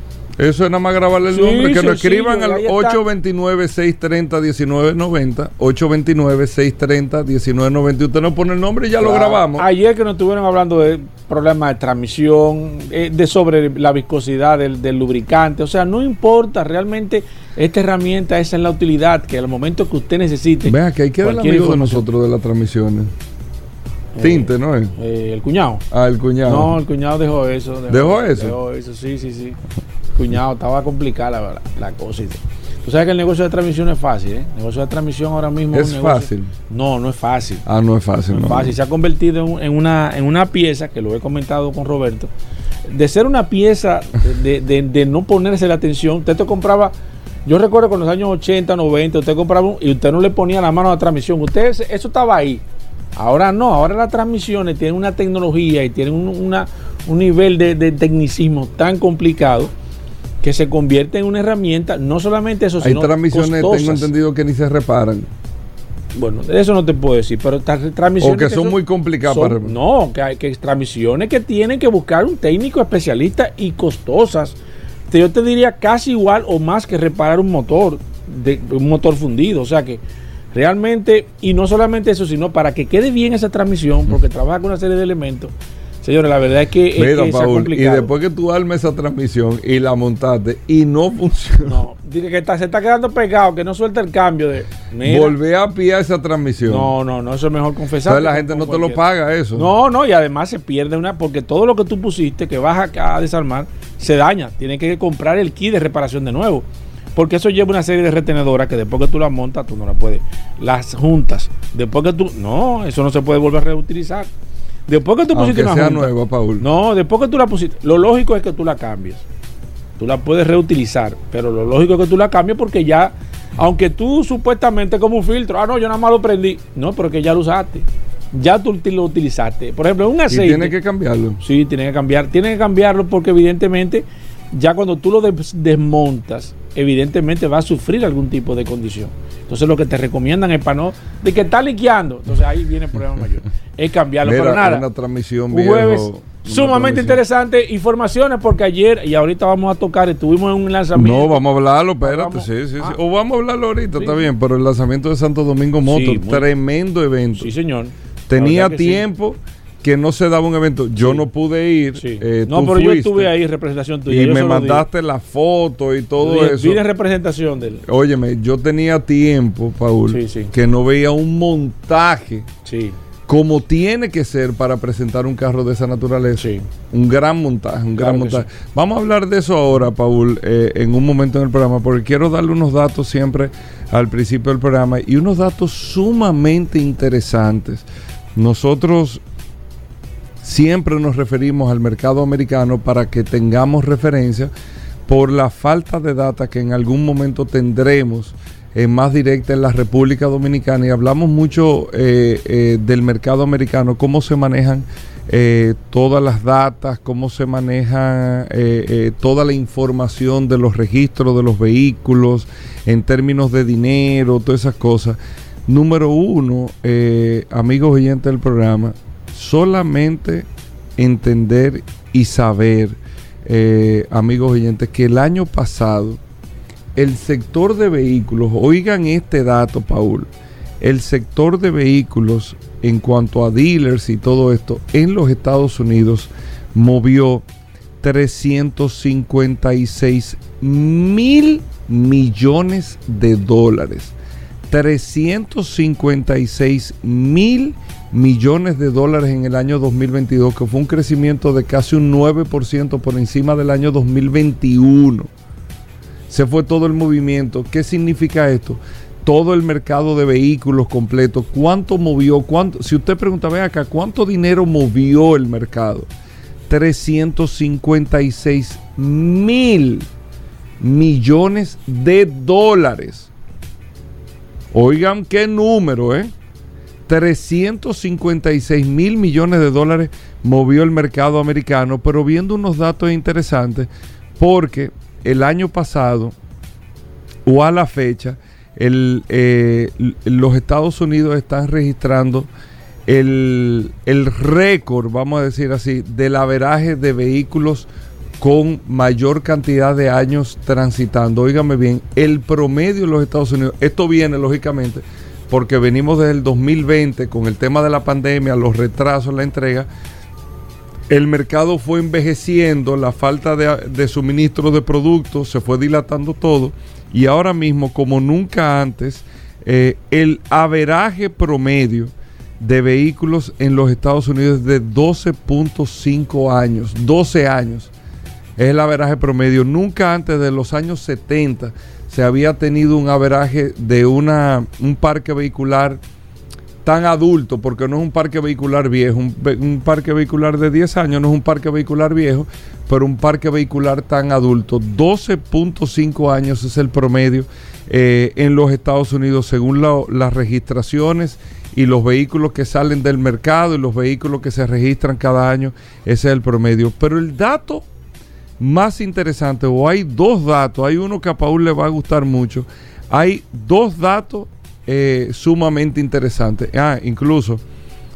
Eso es nada más grabarle el Sí, nombre. Que nos escriban al ahí está. 829-630-1990. 829-630-1990. Usted nos pone el nombre y ya lo grabamos. Ayer que nos estuvieron hablando de problemas de transmisión, eh, de sobre la viscosidad del, del lubricante. O sea, no importa, realmente esta herramienta, esa es la utilidad que al momento que usted necesite. Vea que hay que dar el amigo de nosotros de las transmisiones. Tinte, ¿no es? Eh, el cuñado. Ah, el cuñado. No, el cuñado dejó eso. ¿Dejó eso? Dejó eso, sí, sí, sí. Cuñado, estaba complicada la, la cosa. y. Tú sabes que el negocio de transmisión es fácil, ¿eh? El negocio de transmisión ahora mismo Es un negocio- fácil. No, no es fácil. Ah, no es fácil. No no. es fácil. Se ha convertido en, un- en una, en una pieza, que lo he comentado con Roberto, de ser una pieza de, de- de no ponerse la atención. Usted te compraba, yo recuerdo con los años 80, 90, usted compraba un- y usted no le ponía la mano a la transmisión. Usted, eso estaba ahí. Ahora no, ahora las transmisiones tienen una tecnología y tienen un, una- un nivel de, de tecnicismo tan complicado que se convierte en una herramienta, no solamente eso, Hay sino transmisiones, tengo costosas. entendido, que ni se reparan. Bueno, eso no te puedo decir, pero tra- transmisiones O que son muy complicadas para- No, que hay que transmisiones que tienen que buscar un técnico especialista y costosas. Yo te diría casi igual o más que reparar un motor, de, un motor fundido. O sea que realmente, y no solamente eso, sino para que quede bien esa transmisión, porque trabaja con una serie de elementos. Señores, la verdad es que, es Mira, que Paul, y después que tú armes esa transmisión y la montaste y no funciona, No, dice que está- se está quedando pegado, que no suelta el cambio de. Mira, volvé a pillar esa transmisión. no, no, no, eso es mejor confesar. Entonces la gente no te lo paga eso. No, no, y además se pierde una, porque todo lo que tú pusiste que vas a, a desarmar se daña. Tienes que comprar el kit de reparación de nuevo. Porque eso lleva una serie de retenedoras que después que tú las montas, tú no las puedes. Las juntas. Después que tú. No, eso no se puede volver a reutilizar. Después que tú Aunque pusiste una sea junta- nueva, Paul. No, después que tú la pusiste. Lo lógico es que tú la cambies. Tú la puedes reutilizar. Pero lo lógico es que tú la cambies porque ya Aunque tú supuestamente como un filtro, ah, no, yo nada más lo prendí. No, pero que ya lo usaste. Ya tú lo utilizaste. Por ejemplo, un Y aceite. tiene que cambiarlo. Sí, tiene que cambiar. Tiene que cambiarlo porque evidentemente ya cuando tú lo des- desmontas, evidentemente va a sufrir algún tipo de condición. Entonces lo que te recomiendan es para no, de que está liqueando. Entonces ahí viene el problema mayor. Es cambiarlo. Mira, pero nada. una transmisión Un viejo, jueves una sumamente transmisión. interesante. Informaciones porque ayer y ahorita vamos a tocar, estuvimos en un lanzamiento. No, vamos a hablarlo, espérate, Vamos. sí, sí, sí. Ah. O vamos a hablarlo ahorita, Sí. está bien, pero el lanzamiento de Santo Domingo Motor, Sí, muy- tremendo evento. Sí, señor. Tenía sí. Que no se daba un evento. Yo Sí. no pude ir. Sí. eh, no, pero yo estuve ahí en representación tuya. Y yo me mandaste la foto y todo eso. Vine en representación de él. Óyeme, yo tenía tiempo, Paul, Sí, que no veía un montaje Sí, como tiene que ser para presentar un carro de esa naturaleza. sí. Un gran montaje, un Claro gran montaje. Vamos a hablar de eso ahora, Paul, eh, en un momento en el programa, porque quiero darle unos datos siempre al principio del programa y unos datos sumamente interesantes. Nosotros siempre nos referimos al mercado americano para que tengamos referencia por la falta de data que en algún momento tendremos eh, más directa en la República Dominicana y hablamos mucho eh, eh, del mercado americano, cómo se manejan todas las datas, cómo se maneja toda la información de los registros de los vehículos en términos de dinero, todas esas cosas. Número uno, amigos oyentes del programa, solamente entender y saber, eh, amigos oyentes, que el año pasado el sector de vehículos, oigan este dato, Paul, el sector de vehículos en cuanto a dealers y todo esto en los Estados Unidos movió 356 mil millones de dólares. 356 mil millones de dólares en el año 2022, que fue un crecimiento de casi un 9% por encima del año 2021. Se fue todo el movimiento. ¿Qué significa esto? Todo el mercado de vehículos completo. ¿Cuánto movió? ¿Cuánto? Si usted pregunta, ve acá, ¿cuánto dinero movió el mercado? 356 mil millones de dólares. Oigan qué número, ¿eh? 356 mil millones de dólares movió el mercado americano, pero viendo unos datos interesantes, porque el año pasado o a la fecha, eh, los Estados Unidos están registrando el, el récord, vamos a decir así, del averaje de vehículos con mayor cantidad de años transitando. Óigame bien, el promedio en los Estados Unidos, esto viene lógicamente porque venimos desde el 2020 con el tema de la pandemia, los retrasos, la entrega, el mercado fue envejeciendo, la falta de, de suministro de productos se fue dilatando todo y ahora mismo, como nunca antes, eh, el averaje promedio de vehículos en los Estados Unidos es de 12.5 años, 12 años es el averaje promedio. Nunca antes de los años 70 se había tenido un averaje de una, un parque vehicular tan adulto, porque no es un parque vehicular viejo, un, parque vehicular de 10 años no es un parque vehicular viejo, pero un parque vehicular tan adulto. 12.5 años es el promedio eh, en los Estados Unidos según la- las registraciones y los vehículos que salen del mercado y los vehículos que se registran cada año, ese es el promedio. Pero el dato más interesante, o hay dos datos, hay uno que a Paul le va a gustar mucho, hay dos datos eh, sumamente interesantes. Ah, incluso,